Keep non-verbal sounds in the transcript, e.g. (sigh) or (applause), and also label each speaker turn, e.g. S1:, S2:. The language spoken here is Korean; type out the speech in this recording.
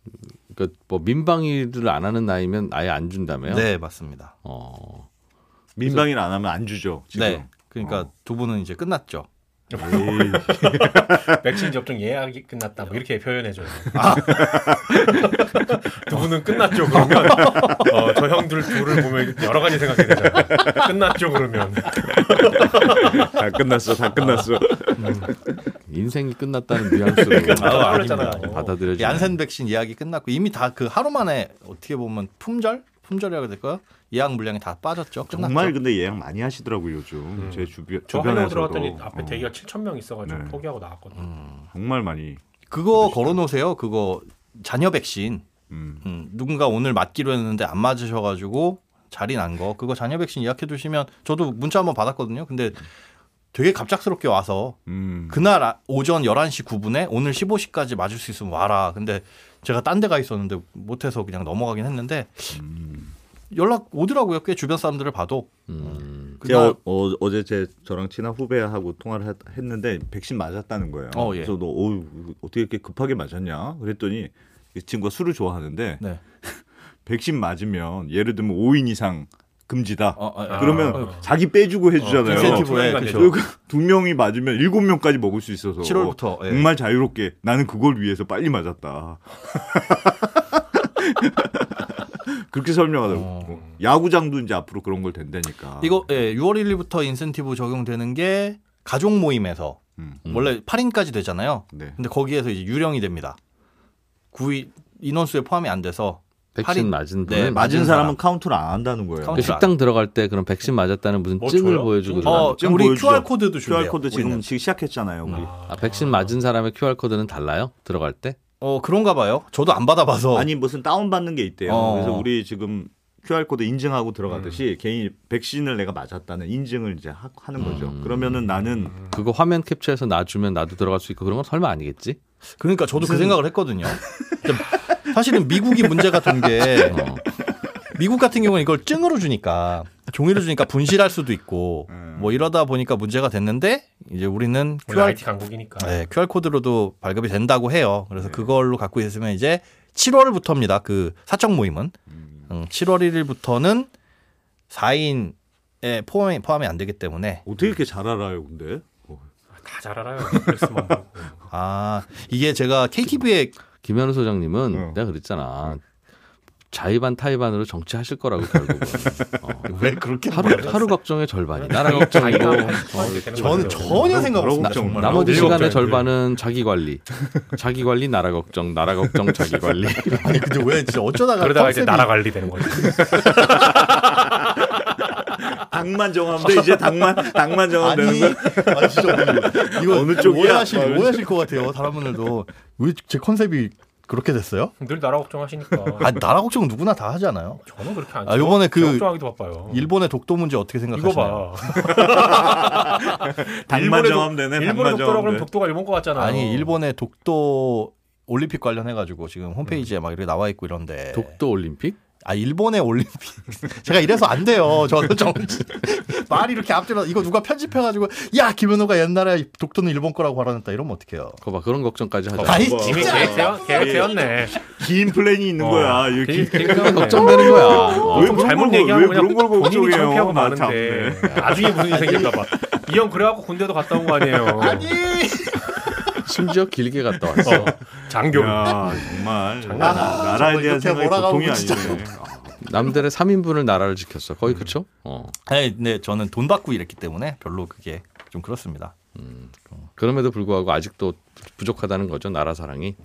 S1: 그러니까 뭐 민방위를 안 하는 나이면 아예 안 준다며요.
S2: 네 맞습니다.
S1: 어,
S3: 민방위를 안 하면 안 주죠. 지금.
S2: 네. 그러니까
S3: 어.
S2: 두 분은 이제 끝났죠.
S3: 에이, (laughs)
S4: 백신 접종 예약이 끝났다. 뭐 이렇게 표현해줘요.
S2: 아. (laughs)
S4: 두 분은 끝났죠. 그러면 어, 저 형들 둘을 보면 여러 가지 생각이 되잖아요. 끝났죠. 그러면 (laughs)
S3: 다 끝났어. 다 끝났어.
S1: 인생이 끝났다는 뉘앙스로
S2: 아.
S1: 받아들여지.
S2: 얀센 백신 예약이 끝났고 이미 다 그 하루 만에 어떻게 보면 품절 품절이라고 해야 될까요? 예약 물량이 다 빠졌죠. 끝났죠.
S3: 정말 근데 예약 많이 하시더라고요 요즘 제 주변 주변에서도
S4: 들어갔더니 앞에
S3: 어,
S4: 대기가 7천 명 있어가지고
S3: 네.
S4: 포기하고 나왔거든요.
S3: 정말 많이.
S2: 그거 걸어놓으세요. 그거 자녀 백신.
S3: 음.
S2: 음, 누군가 오늘 맞기로 했는데 안 맞으셔가지고 자리 난 거. 그거 자녀 백신 예약해 두시면 저도 문자 한번 받았거든요. 근데 되게 갑작스럽게 와서
S3: 음.
S2: 그날 아- 오전 11시 9분에 오늘 15시까지 맞을 수 있으면 와라. 근데 제가 딴 데가 있었는데 못해서 그냥 넘어가긴 했는데
S3: 음.
S2: 연락 오더라고요. 꽤 주변 사람들을 봐도.
S1: 음,
S2: 그날
S3: 제가 어, 어, 제 저랑 친한 후배하고 통화를 했- 했는데 백신 맞았다는 거예요.
S2: 어, 예.
S3: 그래서 너 어우, 어떻게 이렇게 급하게 맞았냐? 그랬더니 이 친구가 술을 좋아하는데
S2: 네. (laughs)
S3: 백신 맞으면 예를 들면 5인 이상 금지다.
S2: 어, 어, 어.
S3: 그러면
S4: 어.
S3: 자기 빼주고 해주잖아요.
S2: 인센티브에
S4: 어,
S2: 그렇죠.
S3: 그리고 두 명이 맞으면 일곱 명까지 먹을 수 있어서
S2: 7월부터 예.
S3: 정말 자유롭게 나는 그걸 위해서 빨리 맞았다. (laughs) 그렇게 설명하더라고.
S2: 어.
S3: 야구장도 이제 앞으로 그런 걸 된다니까.
S2: 이거 예, 6월 1일부터 인센티브 적용되는 게 가족 모임에서
S3: 음.
S2: 원래 8인까지 되잖아요.
S3: 네.
S2: 근데 거기에서 이제 유령이 됩니다. 구이 인원수에 포함이 안 돼서
S1: 백신 맞은
S2: 네,
S3: 맞은
S2: 맞은
S3: 사람은
S2: 사람.
S3: 카운트를 안 한다는 거예요.
S2: 카운트.
S1: 식당 들어갈 때 그럼 백신 맞았다는 무슨
S4: 뭐
S1: 증을
S4: 줘요?
S1: 보여주고
S4: 증?
S2: 어,
S3: 지금
S2: 우리
S3: 보여주죠.
S2: QR 코드도 준대요.
S3: QR 코드 지금. 시- 시작했잖아요. 우리.
S1: 아, 백신 맞은 사람의 QR 코드는 달라요? 들어갈 때?
S2: 어 그런가 봐요. 저도 안 받아봐서
S3: 아니 무슨 다운 받는 게 있대요.
S2: 어.
S3: 그래서 우리 지금 QR 코드 인증하고 들어가듯이 개인 백신을 내가 맞았다는 인증을 이제 하, 는 거죠.
S1: 음.
S3: 그러면은 나는
S1: 그거 화면 캡처해서 놔주면 나도 들어갈 수 있고 그런 건 설마 아니겠지?
S2: 그러니까 저도 그 생각을 했거든요. (laughs) 사실은 미국이 문제가 된게 (laughs)
S1: 어.
S2: 미국 같은 경우는 이걸 증으로 주니까 종이로 주니까 분실할 수도 있고
S3: 음.
S2: 뭐 이러다 보니까 문제가 됐는데 이제 우리는
S4: 우리
S2: QR
S4: IT 강국이니까.
S2: 네, QR 코드로도 발급이 된다고 해요. 그래서 그걸로 갖고 있으면 이제 7월부터입니다. 그 사적 모임은 음, 7월 1일부터는 4인에 포함이 포함이 안 되기 때문에
S3: 어떻게 이렇게 잘 알아요, 근데? 어.
S4: 다잘 알아요.
S2: 아 이게 제가 KTV에
S1: 김현우 소장님은
S3: 어.
S1: 내가 그랬잖아. 자의반 타의반으로 정치하실 거라고 결국은. (laughs) 어.
S2: 왜 그렇게
S1: 하루 하루 걱정의 절반이 나라 걱정이고 어,
S4: 80% 되는
S2: 저는. 전혀 생각 없습니다.
S1: 나머지
S4: 일
S1: 시간의 절반은 자기 관리, 자기 관리 나라 걱정, 나라 걱정 자기 관리. (laughs)
S2: 아니 근데 왜 진짜 어쩌다가
S4: 그러다가 이제
S2: 컨셉이-
S4: 나라 관리 되는 거죠. (laughs)
S3: 당만 정하면 돼. 이제 당만 당만 정하면
S2: 아니,
S3: 되는 거야.
S2: 아니 진짜 이거
S3: 어느 쪽이야?
S2: 오해하실
S3: 아,
S2: 오해하실 것 같아요. 다른 분들도 왜 제 컨셉이 그렇게 됐어요?
S4: 늘 나라 걱정하시니까. (laughs)
S2: 아 나라 걱정 누구나 다 하잖아요.
S4: 저는 그렇게 안.
S2: 아, 요번에 그-
S4: 저 걱정하기도 바빠요.
S2: 일본의 독도 문제 어떻게 생각하시나요?
S4: 봐. (laughs)
S3: 당만
S4: 일본의
S3: 되네.
S4: 독도라 그러면
S3: 돼.
S4: 독도가 일본 거 같잖아요.
S2: 아니 일본의 독도 올림픽 관련해 가지고 지금 홈페이지에 막 이렇게 나와 있고 이런데
S1: 독도 올림픽?
S2: 아 일본의 올림픽 (laughs) 제가 이래서 안 돼요. 저는 정 (laughs) 말이 이렇게 앞질러 이거 누가 편집해가지고 야 김현우가 옛날에 독도는 일본 거라고 발언했다 이러면 어떡해요?
S1: 그거 봐 그런 걱정까지 하죠.
S2: 아니
S3: 뭐,
S4: 이미
S2: 진짜
S4: 계획 계획되었네.
S3: 긴 플랜이 있는 거야.
S4: 계획-
S3: 이렇게.
S1: 걱정되는 거야. 어.
S4: 왜좀 잘못
S3: 걸-
S4: 얘기하면
S3: 왜
S4: 그냥
S3: 그런 걸
S4: 본인이? 창피하고
S3: 나
S4: 많은데 나중에 무슨 일 생길까봐 이 형 그래갖고 군대도 갔다 온 거 아니에요
S2: 아니
S1: 심지어 길게 갔다 왔어.
S4: 장교
S3: 야 정말 (laughs)
S4: 장난.
S3: 나- 나라에
S2: 정말
S3: 대한 생각이 보통이
S2: 진짜.
S3: 아니네.
S1: 남들의 3인분을 나라를 지켰어. 거의 그쵸? 어.
S2: 아니 근데 저는 돈 받고 일했기 때문에 별로 그게 좀 그렇습니다.
S1: 그럼에도 불구하고 아직도 부족하다는 거죠. 나라 사랑이.